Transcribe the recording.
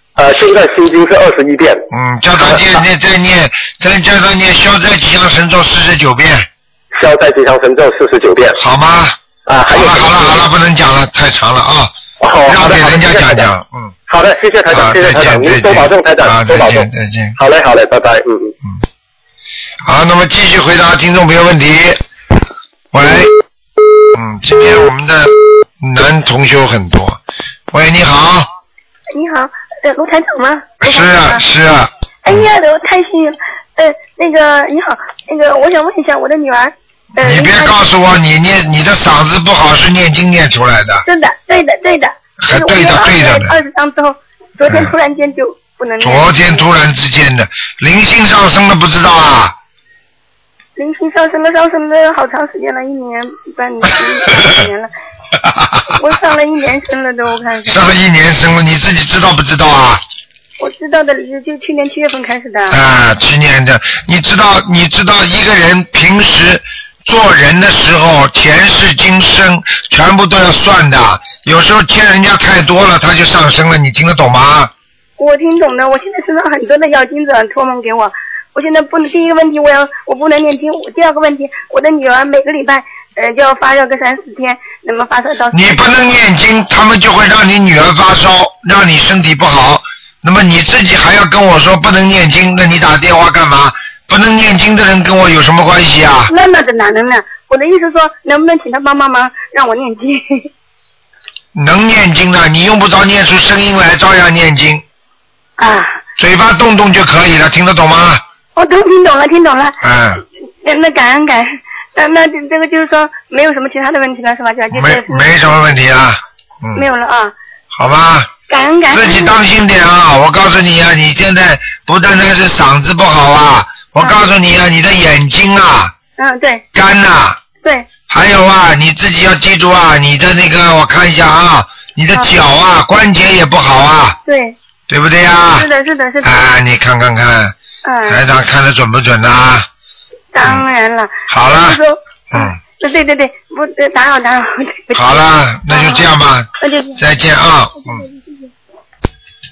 呃，现在心经是二十一遍。嗯，叫他念念再念，再叫他念消灾吉祥神咒四十九遍，消灾吉祥神咒四十九遍，好吗？啊，还有好了好了好了，不能讲了，太长了啊。哦好让好的给好的人家谢谢讲台长讲，嗯。好的，谢谢台长，啊谢谢台再见长，您再多见保重，台啊长，多再保重见，再见。好嘞，好嘞，拜拜，嗯嗯。好，那么继续回答听众朋友问题。喂，嗯，今天我们的男同修很多。喂，你好，你好，呃，卢台长吗？是啊是啊，哎呀，我太幸运了。呃，那个你好，那个我想问一下我的女儿，呃，你别告诉我你念你的嗓子不好是念经念出来的，真的，对的，对的，还对的对的呢二十张之后，昨天突然间就不能念，昨天突然之间的灵性上升了，不知道啊？灵性上升了，上升了好长时间了，一年半 年，一年了，我上了一年身了都，我看看，上了一年生了，你自己知道不知道啊？我知道的就就去年七月份开始的，啊，去年的，你知道，你知道一个人平时做人的时候，前世今生全部都要算的。有时候欠人家太多了，他就上升了，你听得懂吗？我听懂的，我现在身上很多的药精子托梦给我，我现在不能。第一个问题我要我不能念经，第二个问题我的女儿每个礼拜呃就要发烧个三四天，那么发烧 到你不能念经，他们就会让你女儿发烧，让你身体不好。那么你自己还要跟我说不能念经，那你打电话干嘛？不能念经的人跟我有什么关系啊？那那的哪能呢？我的意思说，能不能请他帮帮忙，让我念经？ 能念经的，你用不着念出声音来，照样念经。啊。嘴巴动动就可以了，听得懂吗？我都听懂了，听懂了。嗯，那那感恩感恩，那那这这个就是说没有什么其他的问题了，是吧？就就没没什么问题啊，嗯，没有了啊，好吧，感恩感恩。自己当心点啊！我告诉你啊，你现在不单单是嗓子不好啊，我告诉你啊，你的眼睛啊、嗯，对肝呐、对，还有啊，你自己要记住啊，你的那个我看一下啊，你的脚啊关节也不好啊，对。对不对呀是？的，是的，是的。啊，你看看看，嗯。台长看的准不准呐、啊当然了。好了就是说，嗯，对对对对，不呃打扰打扰，对不起。好了，那就这样吧，那就是再见啊，嗯。